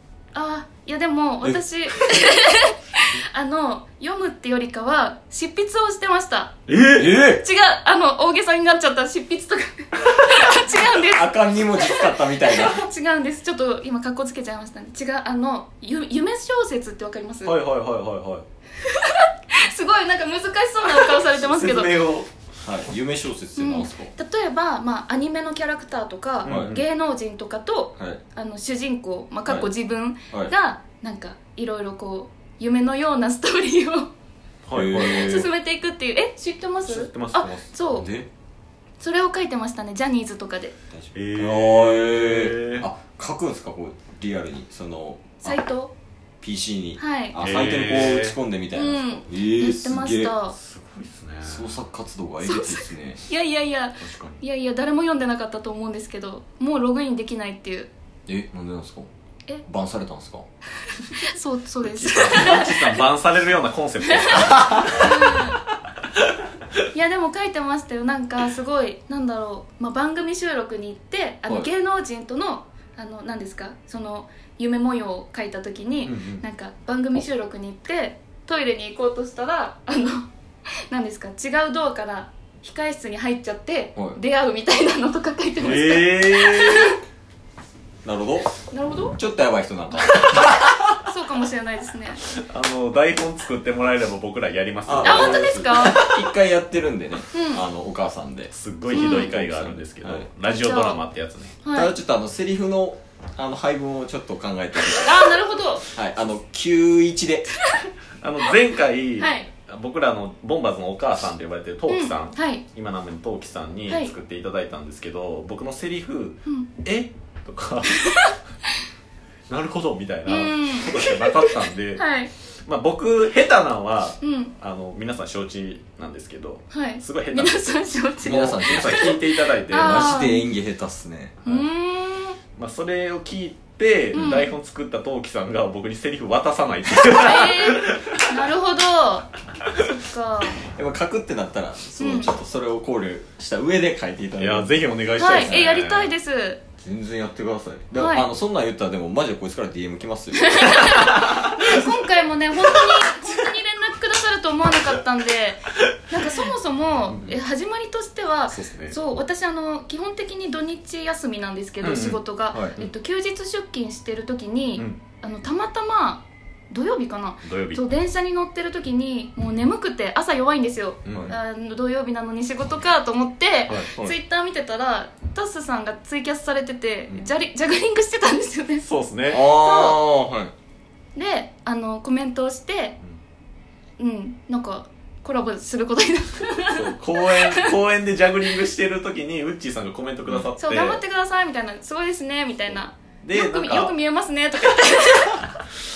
あいやでもえ私 あの読むってよりかは執筆をしてましたええ違うあの大げさになっちゃった執筆とか 違うんであかん2文字使ったみたいなす違うんですちょっと今かっこつけちゃいましたね違うあのゆ夢小説ってわかります、はいはいはいはいはいすごいなんか難しそうなお顔されてます けど例説明をはい夢小説って何すか、えば、まあ、アニメのキャラクターとか、はい芸能人とかとはいあの主人公、まあ、かっこ自分はいがなんかいろいろこう夢のようなストーリーをはいはいへー進めていくっていうえ知ってます知ってます知っあてますそうでそれを書いてましたねジャニーズとかで大丈夫えーあーえーえーあ書くんですかこうリアルにそのあサイト PC に、はいあへーサイトにこう打ち込んでみたいなうんえー、言ってますしげえたすごいです創ね作活動がえげつですねいやいやいや確かにいやいや誰も読んでなかったと思うんですけどもうログインできないっていうえなんでなんですかえバンされたんですかそうそうですマジさんバンされるようなコンセプトですかいやでも書いてましたよなんかすごいなんだろう、まあ、番組収録に行ってあはのい芸能人とのあの何ですかその夢模様を書いた時に、うんうんなんか番組収録に行ってトイレに行こうとしたらあの何ですか違うドアから控え室に入っちゃって、はい出会うみたいなのとか書いてました、えなるほなるほどどちょっとやばい人なんだそうかもしれないですねえあの台本作ってもらえれば僕らやりますあ本当ですか一回やってるんでね、うんあのお母さんで、すっごいひどい回があるんですけど、うんはいラジオドラマってやつねたはだいちょっとあのセリフのあの配分をちょっと考えてああなるほどはいあの91であの前回、はい僕らのボンバーズのお母さんと呼ばれてるトーキさん、うんはい、今名前のトーキさんにはい作っていただいたんですけど、僕のセリフうん、 「えとか「なるほど」みたいなうんことしかなかったんで、はいまあ、僕下手なのはうんあの皆さん承知なんですけどはいすごい下手な皆さん承知皆さん皆さん聞いていただいてあーマジで演技下手っすねうーんまあ、それを聞いて、うん台本作ったトウキさんが僕にセリフ渡さないっていうえー、なるほどそっかやっぱ書くってなったらそうのんちょっとそれを考慮した上で書いていた いやだいてぜひお願いしたはいでいすね、えやりたいです全然やってくださいだから、はいあのそんなん言ったらでもマジでこいつから DM 来ますよ今回もね本当に本当に連絡くださると思わなかったんでなんかそもそもえ始まりとしてはそうですねそう私あの基本的に土日休みなんですけど、うんうん仕事が、はいえっと、休日出勤してる時に、うんあのたまたま土曜日かな土曜日そう電車に乗ってる時にもう眠くて朝弱いんですよ、うんはいあの土曜日なのに仕事かと思って、はいツイッター見てたらタッスさんがツイキャスされてて、うんジャリジャグリングしてたんですよ ねそうですあねあはいであのコメントをしてうんなんかコラボすることになってそう公園公園でジャグリングしてる時にウッチーさんがコメントくださってそう頑張ってくださいみたいなすごいですねみたいなでよくなんみかよく見えますねとか言って